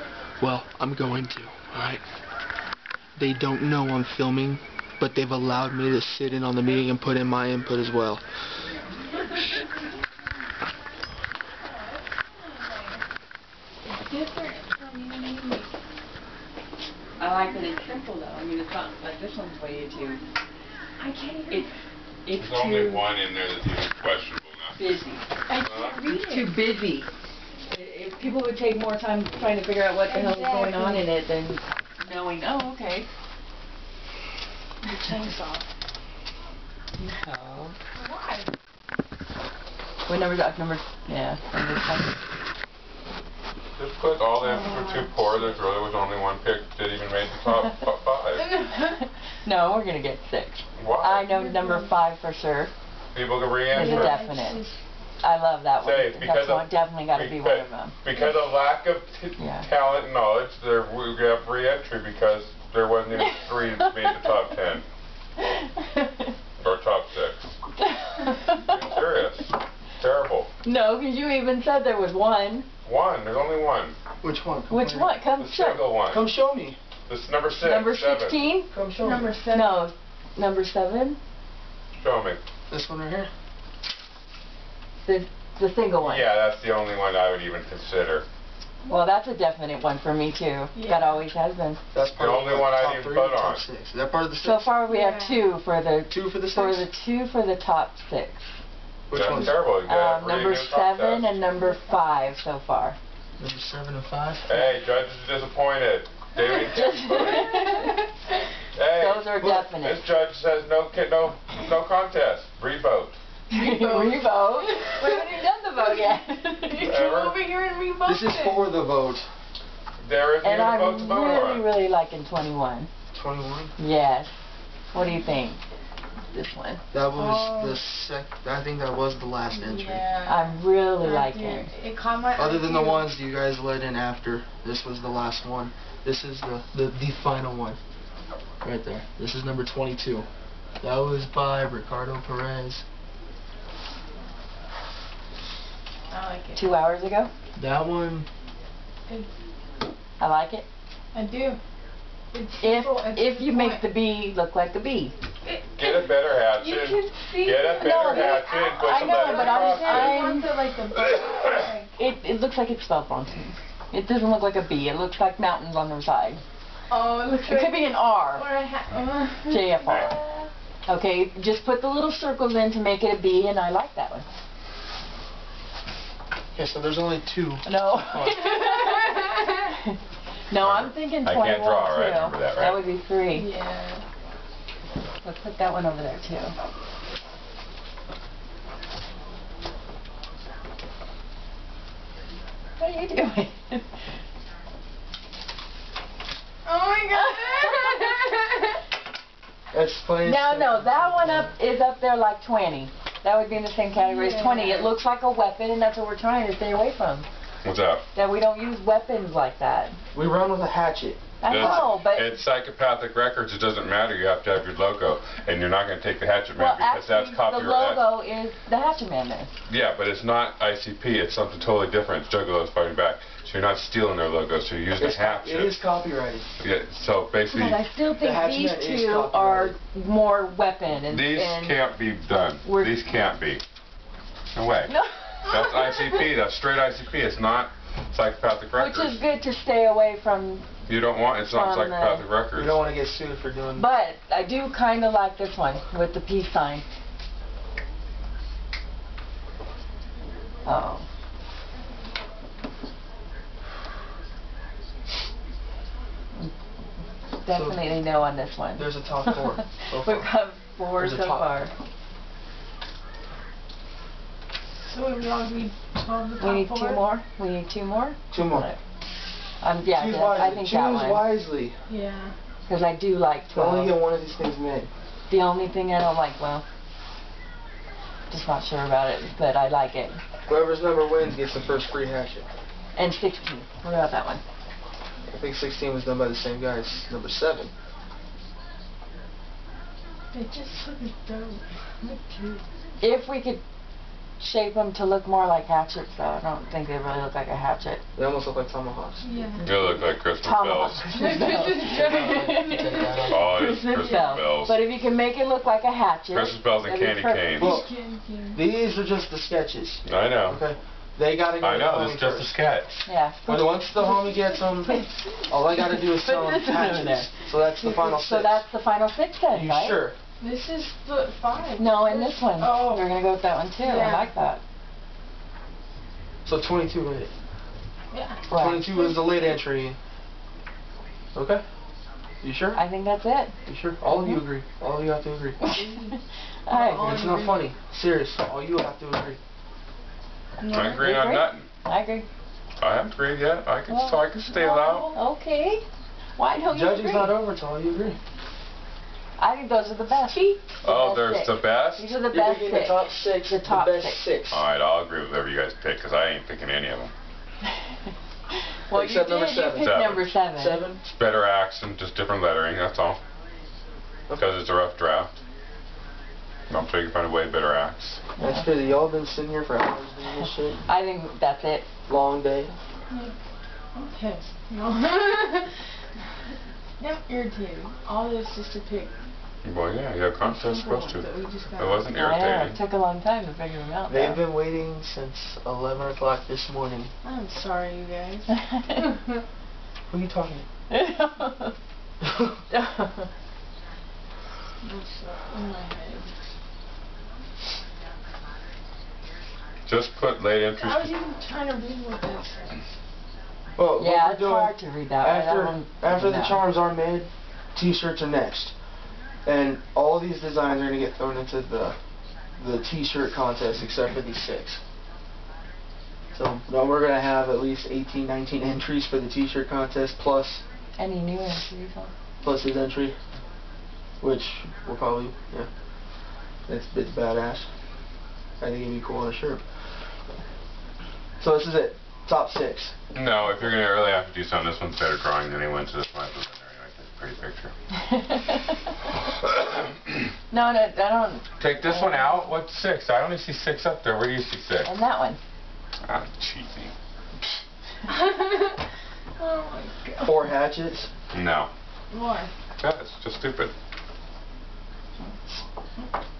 Well, I'm going to. All right. They don't know I'm filming, but they've allowed me to sit in on the meeting and put in my input as well. It's different from me. I like that it's simple though. I mean, it's not like this one's way too. I can't. It's it's There's only one in there that's even questionable now. Busy. I can't read It's it. too busy. I- If people would take more time trying to figure out what the hell is going on in it than knowing, oh, okay. Your tongue's off. No. Why? What number? uh, Number? Yeah. Number seven. Just put all the answers were too poor, there really was only one pick that even made the top top five. no, we're gonna get six. Why? I know number five for sure. People can It's a re-answer. Definite. I love that one. Say, because That's of- one, definitely got to be one of them. Because of lack of t- Yeah. talent and knowledge, there we have re-entry because there wasn't even three that made the top ten or top six. I'm serious. Terrible. no, because you even said there was one. One. There's only one. Which one? Which one? Come The show. single one. Come show me. This is number six. Number seven. 16? Come show Number me. seven. No, number seven. Show me. This one right here. The the single one. Yeah, that's the only one I would even consider. Well, that's a definite one for me too. Yeah. That always has been. That's The only of one I top didn't three put on. six. Is that part of the six? So far, we have two for the Two for the for the two for the top six. Which that's one's terrible. You Um, number seven and number five so far. number seven and five? Hey, judge is disappointed. David Hey, Those are look, definite. This judge says no, ki- no, no contest. Revote. Revote. we haven't even done the vote yet. You Ever? come over here and revote This is for the vote. There isn't and even a I'm vote to vote really, on. really liking 21. 21. Yes. What do you think? This one. That was Oh. the sec. I think that was the last entry. Yeah. I'm really I liking. did. It caught my Other than the ones you guys let in after, this was the last one. This is the, the, the final one. Right there. This is number 22. That was by Ricardo Perez. I like it. Two hours ago. That one, I like it. I do. It's If it's if you the make the bee look like a bee. It- Get a better hatchet. You can see. Get a better No, hatchet and put I some know, but I'm- across it. I'm- I want the like the It it looks like it's spelled wrong. It doesn't look like a bee. It looks like mountains on the side. Oh it looks It like could be an or R. a ha- uh, JFR. Okay, just put the little circles in to make it a B, and I like that one. okay, so there's only two. No. no, I'm thinking I 21 can't draw, right? too. Remember that, right? That would be three. yeah. Let's put that one over there too. What are you doing? Oh my god. Explain. no, no, that one up is up there like 20. That would be in the same category as 20. It looks like a weapon, and that's what we're trying to stay away from. What's up? That we don't use weapons like that. We run with a hatchet. I This- know, but It's psychopathic records. It doesn't matter. You have to have your logo, and you're not going to take the Hatchet Man well, because actually, that's copyright. the logo is the Hatchet Man there. Yeah, but it's not ICP. It's something totally different. It's Juggalos fighting back. So you're not stealing their logo. So you're using It's, a hatchet. it is copyrighted. Yeah. So basically, But I still think Hatchet these two are more weapon and, these and can't be done. These can't be. No way. No. That's ICP. That's straight ICP. It's not psychopathic records. Which is good to stay away from, You don't want. It's not from the- psychopathic We records. don't want to get sued for doing. but I do kind of like this one with the peace sign. Oh. Definitely no on this one. There's a top four so We've got four There's so far. So we all need 12 the top We need four? two more. We need two more. Two more. Um, yeah, Choose wisely. I think Choose that one. wisely. Yeah. Because I do like You only get one of these things made. The only thing I don't like, well, just not sure about it, but I like it. Whoever's number wins gets the first free hatchet. And 16. What about that one? I think 16 was done by the same guy as number 7. They just look as dope. Look cute. If we could shape them to look more like hatchets, though. I don't think they really look like a hatchet. They almost look like tomahawks. Yeah. They look like Christmas Tomahawk. bells. Christmas bells. Oh, Christmas Christmas bells. bells. But if you can make it look like a hatchet. Christmas bells and candy canes. Well, These are just the sketches. I know. Okay. They gotta go I to know, the this is just a first. sketch. Yeah. And once the homie gets them, all I gotta do is sell them Put this one over. So that's the final So six. that's the final six then, you right? sure? This is the five. No, and this one. Oh. We're gonna go with that one too. I Yeah. like that. So 22 late. Yeah. Right. 22 is the late entry. Okay. You sure? I think that's it. You sure? All of you mm-hmm. agree. All of you have to agree. Alright. It's not funny. Serious. All you have to agree. I agree on agree? nothing. I agree. I haven't agreed yet. I can, Well, so I can stay loud. Okay. Why don't you Judging's agree? not over until all you agree. I think those are the best. Oh, the Oh, best there's six. the best? These are the You're best picking the six. top six. The top best six. six. Alright, I'll agree with whatever you guys pick, because I ain't picking any of them. well, Except you number did. You seven. picked Seven. number seven. Seven. It's better accent, just different lettering, that's all. Because it's a rough draft. I'm sure you can find a way better axe. That's crazy. Y'all been sitting here for hours doing this shit. I think that's it. Long day. I'm pissed. No. I'm irritated. All this just to pick. Well, yeah, you have contest supposed to. That we just got. It wasn't I know. It took a long time to figure them out. They've though. been waiting since 11 o'clock this morning. I'm sorry, you guys. Who are you talking to? I'm so in my head. Just put late I was even trying to read what that says. well, what yeah, we're it's doing hard to read that. after one- after the no. charms are made, t-shirts are next, and all these designs are gonna get thrown into the the t-shirt contest except for these six. So now we're gonna have at least 18, 19 entries for the t-shirt contest plus Any new entries? huh? plus his entry, which will probably yeah, it's it's badass. I think it'd be cool on a shirt. So this is it, top six. No, if you're gonna really have to do something, this one's better drawing than anyone, so this one has a pretty picture. no, no, I don't. Take this one out. What's six? I only see six up there. Where do you see six? And that one. Ah, cheating. oh my god. Four hatchets. No. Why? That's just stupid.